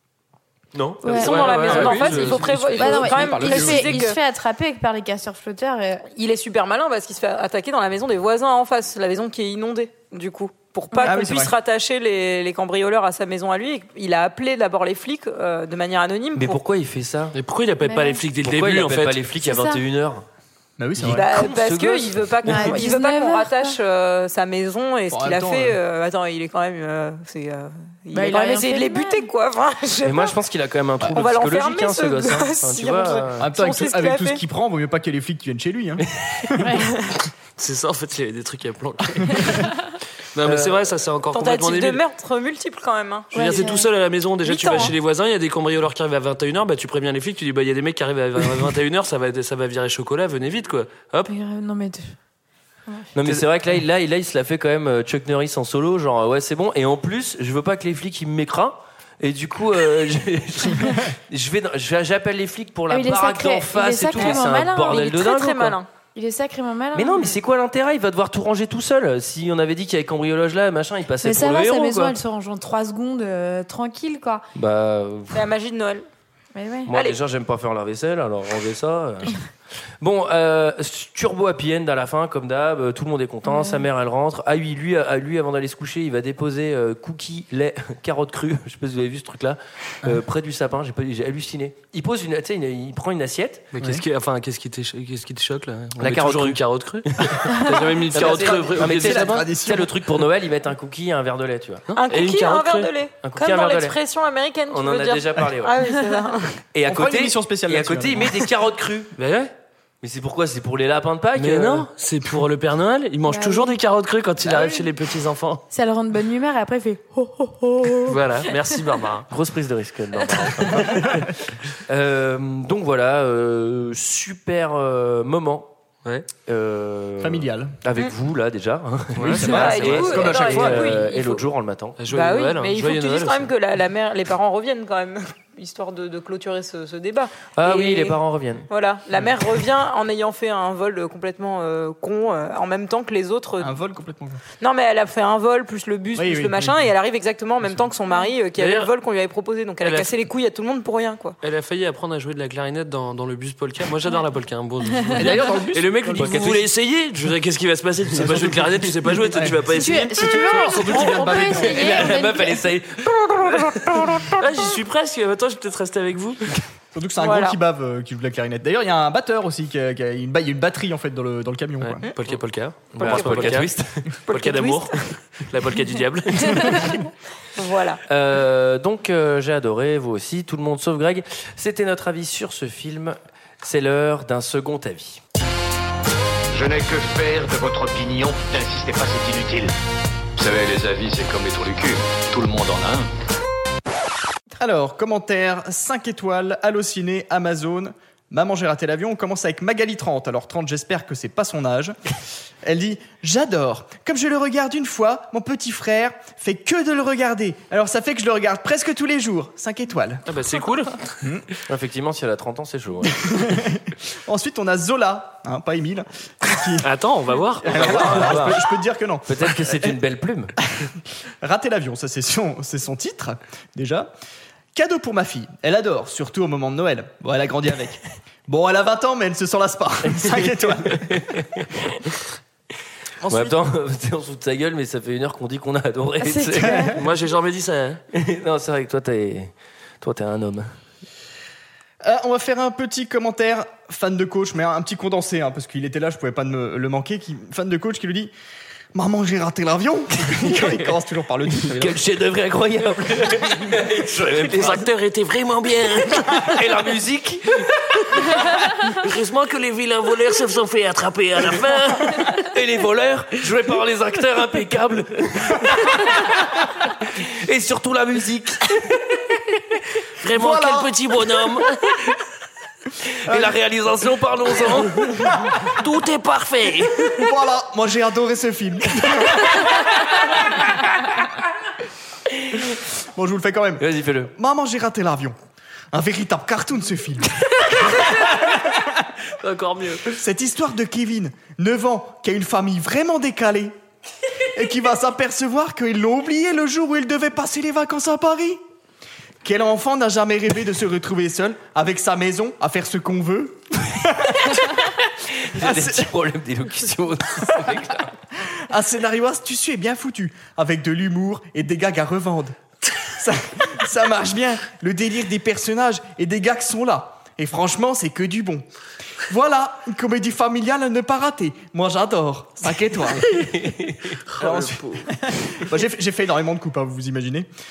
Non Ouais. Ils sont dans la maison d'en face, il faut prévoir. il Bah non, faut mais quand même il, se fait, préciser il que- se fait attraper par les casseurs flotteurs. Et... il est super malin parce qu'il se fait attaquer dans la maison des voisins en face, la maison qui est inondée, du coup. Pour pas Ah qu'on oui, c'est puisse vrai. rattacher les, les cambrioleurs à sa maison à lui, il a appelé d'abord les flics euh, de manière anonyme. Mais pour- pourquoi il fait ça Et pourquoi il appelle Mais pas ouais. les flics dès le Pourquoi début il en appelle fait pas les flics à C'est ça. 21h Bah oui, c'est Il- vrai. Bah, con, ce parce que gosse. il veut pas qu'on Ouais, il veut pas 19 qu'on heures, rattache euh, sa maison et ce Bon, qu'il a attends, fait. euh. euh, attends, il est quand même. euh, c'est, euh, il Bah, a il quand a même rien essayé de fait les de mal. buter quoi. Enfin, je sais Mais moi, pas. je pense qu'il a quand même un trouble On va psychologique, l'enfermer, hein, ce ce gosse. hein. gosse, Enfin, tu il y a vois, mon euh, En même temps, avec Si on tout, sait ce qu'il avec a tout ce fait. qu'il prend, vaut mieux pas qu'il y ait les flics qui viennent chez lui. Hein. Euh. C'est ça, en fait, il y avait des trucs à planquer. non, mais Euh, c'est vrai, ça, c'est encore complètement Tentative de débile. meurtre multiple quand même. hein. Je veux dire, Ouais, t'es c'est- tout seul à la maison, déjà Huit tu vas ans, chez hein. les voisins, il y a des cambrioleurs qui arrivent à 21h, bah tu préviens les flics, tu dis bah il y a des mecs qui arrivent à 21h, ça va, ça va virer chocolat, venez vite quoi. Hop. Mais, euh, non, mais. Non mais c'est vrai que là, il- là, il- là, il se la fait quand même euh, Chuck Norris en solo, genre euh, ouais c'est bon. Et en plus, je veux pas que les flics ils m'écrasent. Et du coup, euh, je, je- je vais, dans- je- j'appelle les flics pour la Ah, il est baraque sacré- d'en face il est et tout. mais C'est un sacrément hein. malin. bordel Il est de très, dingue, très quoi. malin. Il est sacrément malin. hein. Mais non, mais c'est quoi l'intérêt Il va devoir tout ranger tout seul. Si on avait dit qu'il y avait cambriolage là, machin, il passait Mais pour ça le va, sa héros, maison, quoi. elle se range en 3 secondes, euh, tranquille, quoi. Bah, La magie de Noël. Mais ouais. Moi déjà j'aime pas faire la vaisselle, alors rangez ça. euh. bon, euh, turbo happy end à la fin, comme d'hab, euh, tout le monde est content, sa mère elle rentre. Ah oui, lui, à lui avant d'aller se coucher, il va déposer euh, cookies, lait, carottes crues, je sais pas si vous avez vu ce truc là, euh, près du sapin, j'ai pas j'ai halluciné. Il pose une, tu sais, une- il prend une assiette. Mais qu'est-ce qui, enfin, qu'est-ce qui, te, qu'est-ce qui te choque là On La met carotte toujours crue. une carotte crue Ah, bah, T'as jamais mis de Non, carotte mais crue c'est- au- non, mais au- tu sais, au- la- tu sais, le truc pour Noël, ils mettent un cookie et un verre de lait, tu vois. Un Et une cookie, un carotte verre de crue. lait. Un cookie, Comme un dans verre de lait. l'expression américaine. tu On en veux a dire. déjà parlé, ouais. Ah oui, c'est ça. Et à On fera une côté, émission et à côté, il met des carottes crues. Mais c'est pourquoi C'est pour les lapins de Pâques Bah Mais euh, non, c'est pour le Père Noël. Il mange Bah toujours des carottes crues quand il Bah arrive oui. chez les petits enfants. Ça le rend de bonne humeur et après, il fait ho ho ho. Voilà, merci Barbara. Grosse prise de risque. Barbara. Euh, donc voilà, euh, super euh, moment. Euh, Familial. Avec Mm. vous, là, déjà. Oui, c'est vrai, et du coup, Comme à chaque et, fois, euh, oui, il et l'autre faut- jour, on le matin. Bah oui, hein, mais il faut que tu dises quand même que la, la mère, les parents reviennent quand même, histoire de, de clôturer ce, ce débat. Ah Et- oui, les parents reviennent. Voilà, la mère revient en ayant fait un vol complètement euh, con, euh, en même temps que les autres. Un vol complètement con. Non, mais elle a fait un vol, plus le bus, Oui, plus oui, le machin, oui. et elle arrive exactement en même temps que son mari, euh, qui avait le D'ailleurs, vol qu'on lui avait proposé. Donc elle, elle a a cassé les couilles à tout le monde pour rien, quoi. Elle a failli apprendre à jouer de la clarinette dans, dans le bus polka. Moi j'adore la polka. hein, bon, je- Et d'ailleurs, dans le bus- et le mec lui dit dans le Vous polka voulez twist. essayer Je veux dire, qu'est-ce qui va se passer Tu sais pas jouer de clarinette, tu sais pas jouer, toi, tu vas pas Si tu- essayer. si tu veux, on- Surtout on- qu'il vient de on Bah, Barbie. peut essayer, La- on a La une meuf, elle clé. essaye. Ah, J'y suis presque. Attends, je vais peut-être rester avec vous. Surtout que c'est un Voilà. gros qui bave euh, qui joue de la clarinette. D'ailleurs, il y a un batteur aussi, qui a- qui a une ba- il y a une batterie en fait dans le, dans le camion. quoi. Polka polka. Polka, Polka polka. polka twist. Polka d'amour. La polka du diable. Voilà. Euh, donc euh, j'ai adoré, vous aussi, tout le monde sauf Greg. C'était notre avis sur ce film. C'est l'heure d'un second avis. Je n'ai que faire de votre opinion. N'insistez pas, c'est inutile. Vous savez, les avis, c'est comme les trous du cul. Tout le monde en a un. Alors, commentaire 5 étoiles, Allociné, Amazon. Maman, j'ai raté l'avion. On commence avec Magali 30. Alors, 30, j'espère que c'est pas son âge. Elle dit J'adore. Comme je le regarde une fois, mon petit frère fait que de le regarder. Alors, ça fait que je le regarde presque tous les jours. 5 étoiles. Ah bah c'est cool. Effectivement, si elle a 30 ans, c'est chaud. hein. ouais. Ensuite, on a Zola, hein, pas Émile. Attends, on va voir. On va voir, on va voir. je, peux, je peux te dire que non. Peut-être que c'est une belle plume. Rater l'avion, ça c'est son, c'est son titre, déjà. Cadeau pour ma fille. Elle adore, surtout au moment de Noël. Bon, elle a grandi avec. Bon, elle a 20 ans, mais elle ne se s'en lasse pas. 5 étoiles. En même temps, t'es en dessous de sa gueule, mais ça fait une heure qu'on dit qu'on a adoré. Ah, C'est tu sais. clair. Moi, j'ai jamais dit ça. hein. non, c'est vrai que toi, t'es, toi, t'es un homme. Ah, on va faire un petit commentaire fan de coach, mais un, un petit condensé, hein, parce qu'il était là, je pouvais pas me, le manquer. Qui, fan de coach qui lui dit Maman, j'ai raté l'avion. il commence toujours par le dit. Quel chef-d'œuvre incroyable Les acteurs étaient vraiment bien. Et la musique Heureusement que les vilains voleurs se sont fait attraper à la fin. Et les voleurs, joués par les acteurs impeccables. Et surtout la musique. Vraiment, Voilà. quel petit bonhomme. Et la réalisation, parlons-en. Tout est parfait. Voilà, moi j'ai adoré ce film. bon, je vous le fais quand même. Vas-y, fais-le. Maman, j'ai raté l'avion. Un véritable cartoon ce film. Encore mieux. Cette histoire de Kevin, 9 ans, qui a une famille vraiment décalée et qui va s'apercevoir qu'ils l'ont oublié le jour où il devait passer les vacances à Paris. Quel enfant n'a jamais rêvé de se retrouver seul avec sa maison à faire ce qu'on veut J'ai des petits problèmes d'élocution. Un scénario astucieux et bien foutu, avec de l'humour et des gags à revendre. Ça, ça marche bien, le délire des personnages et des gags sont là. Et franchement, c'est que du bon. Voilà, une comédie familiale à ne pas rater. Moi, j'adore. 5 étoiles. Alors, ensuite- Bah, j'ai, fait- j'ai fait énormément de coupes, hein, vous vous imaginez.